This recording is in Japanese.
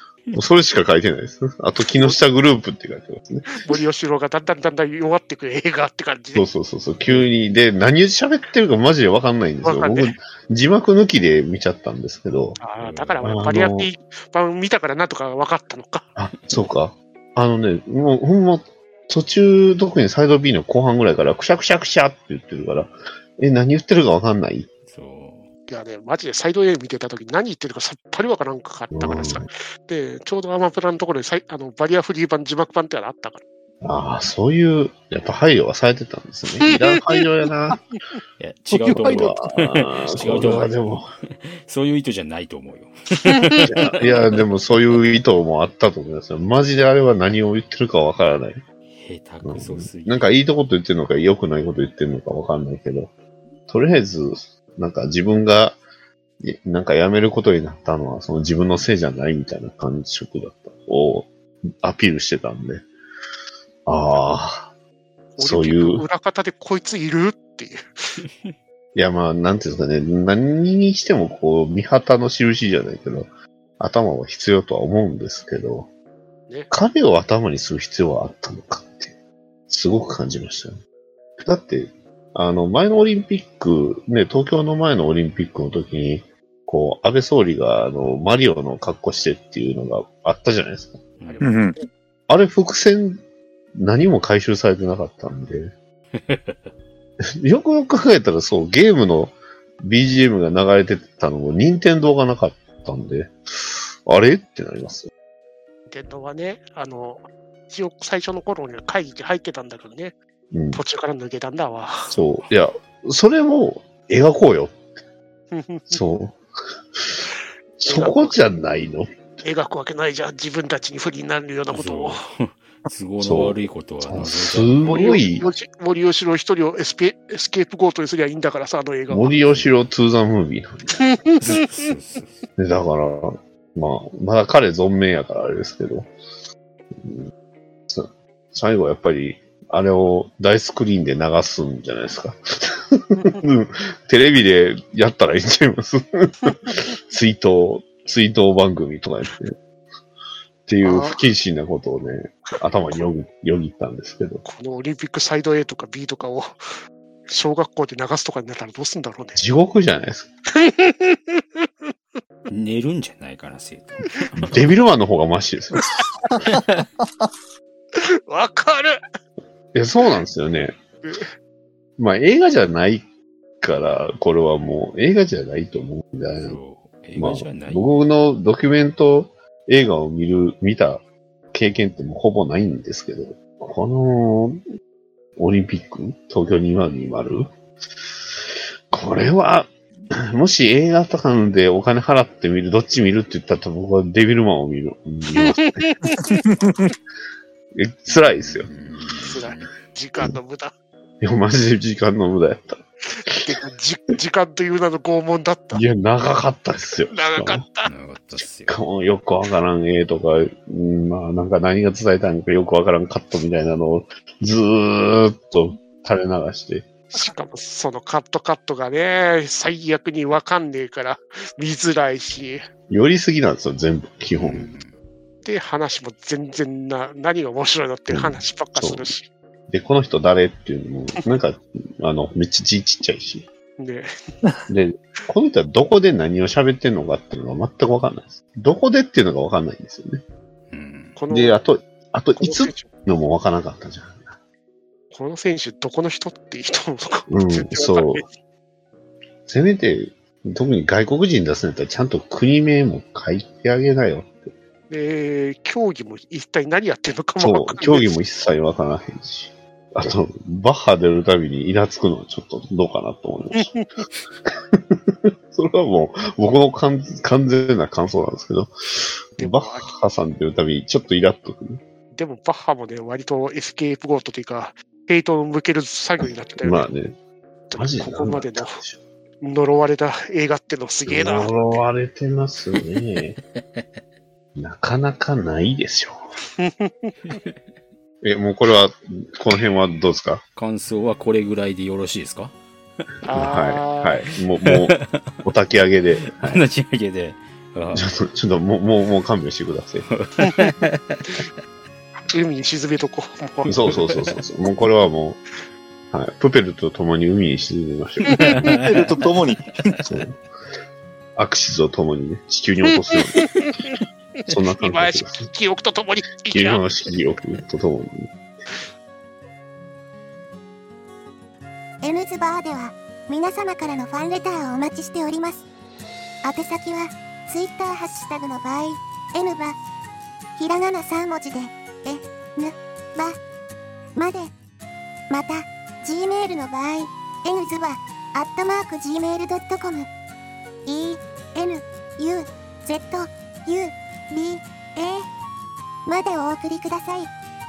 もうそれしか書いてないです。あと、木下グループって書いてますね。森吉郎がだんだんだんだん弱ってくる映画って感じそうで。そうそうそう、急に。で、何喋ってるかマジでわかんないんですよ。わかん僕ない、字幕抜きで見ちゃったんですけど、ああ、だからやっぱりやって一番見たからなんとか分かったのか。あ、そうか。あのね、もうほんま、途中、特にサイド B の後半ぐらいから、くしゃくしゃくしゃって言ってるから、え、何言ってるかわかんない。そう。いやね、マジでサイド A 見てた時何言ってるかさっぱりわからんかったからさう。で、ちょうどアマプラのところにさいあのバリアフリー版、字幕版ってのあったから。ああ、そういう、やっぱ配慮はされてたんで すね。いらん配慮やな。いや、違うと思うわ。あー違うと思うこれはでも、そういう意図じゃないと思うよ。いや、でもそういう意図もあったと思いますよ。マジであれは何を言ってるかわからない。下手うくそすぎん、なんかいいとこと言ってるのか、良くないこと言ってるのかわかんないけど、とりあえず、なんか自分が、いなんか辞めることになったのは、その自分のせいじゃないみたいな感触だったをアピールしてたんで、ああ、そういオリンピックう、裏方でこいついるっていう。いやまあ、なんていうんですかね、何にしてもこう、見旗の印じゃないけど、頭は必要とは思うんですけど、ね彼を頭にする必要はあったのかって、すごく感じましたね。だって、あの、前のオリンピック、ね、東京の前のオリンピックの時に、こう、安倍総理が、あの、マリオの格好してっていうのがあったじゃないですか。うんうんう ん。あれ、伏線、何も回収されてなかったんで。 よくよく考えたら、そう、ゲームの BGM が流れてたのも、任天堂がなかったんで、あれってなりますよ。伝統はね、あの、一応最初の頃には会議に入ってたんだけどね、うん。途中から抜けたんだわ。そう。いや、それも描こうよ。描 そう。そこじゃないのくわけないじゃん、自分たちに不利になるようなことを。そう都合の悪いことはす除いごい。森森吉の一人をエスペエスケープゴートにすりゃいいんだからさ、あの映画は。森吉郎ツーザムービーなんでたそうそうそうでだから、まあ、まだ彼存命やからあれですけど、うんさ最後やっぱり、あれを大スクリーンで流すんじゃないですか。うんテレビでやったらいいんちゃいます追悼、追悼番組とかやって。っていう不謹慎なことをね、頭によぎよぎったんですけど。このオリンピックサイド A とか B とかを小学校で流すとかになったらどうすんだろうね。 地獄じゃないですか。寝るんじゃないかな、生徒。デビルマンの方がマシですよ。わかるいや、そうなんですよねうん。まあ、映画じゃないから、これはもう映画じゃないと思うんで、あれなのそう映画じゃない。僕のドキュメント映画を見る、見た経験ってもうほぼないんですけど、このオリンピック、東京2020、これは、もし映画とかでお金払って見る、どっち見るって言ったら僕はデビルマンを見る。見ますねえ辛いですよ。辛い時間の無駄。いや、マジで時間の無駄やった。てかじ時間という名の拷問だったい。や、長かったですよ。長かった。なかったっすよ。かもよくわからん絵とか、うんまあなんか何が伝えたのかよくわからんカットみたいなのをずーっと垂れ流して、しかもそのカットカットがね、最悪にわかんねえから見づらいし、寄りすぎなんですよ、全部、基う本。んで話も全然な、何が面白いのっていう話ばっかするし。で、この人誰っていうのも、なんか、あの、めっちゃ字ちっちゃいし。ね、で、この人はどこで何を喋ってんのかっていうのが全くわかんないです。どこでっていうのがわかんないんですよね。うんこので、あと、あと、こいのつ選って手のもわからなかったじゃん。この選手、どこの人っていう人もう全ん然わかんない せめて、特に外国人出すんやったら、ちゃんと国名も書いてあげなよ。で、競技も一体何やってるのかもそわかう、んない競技も一切わからへんし。あと、バッハ出るたびにイラつくのはちょっとどうかなと思いました。それはもう僕の完完全な感想なんですけどで、もバッハさん出るたびにちょっとイラっとくる。 でも、バッハもね、割とエスケープゴートというか、ヘイトを向ける作業になってたよね。まあね、マジでここまでのなんだったんでしょう呪われた映画ってのすげえな。呪われてますね。 なかなかない ですよ。 え、もうこれは、この辺はどうですか感想はこれぐらいでよろしいですかはあい。はい。もう、もう、お焚き上げ で。こんな仕上げで。あちょっと、ちょっと、もう、もう、もう勘弁してくだ さい。ー海に沈めとこう。もうそうそうそうそうそう。もうこれはもう、はい。プペルと共に海に沈んでましたよペルとともに。 そうアクシズを共にね、地球に落とすよう な。そんな感今やじしです。記憶とともに生き地球な。の記憶と共に。 N ズバーでは皆様からのファンレターをお待ちしております宛先は Twitter ハッシュタグの場合 N バひらがな3文字でえぬばまでまた Gmail の場合 N ズバアットマーク Gmail.com E N U Z U B A までお送りください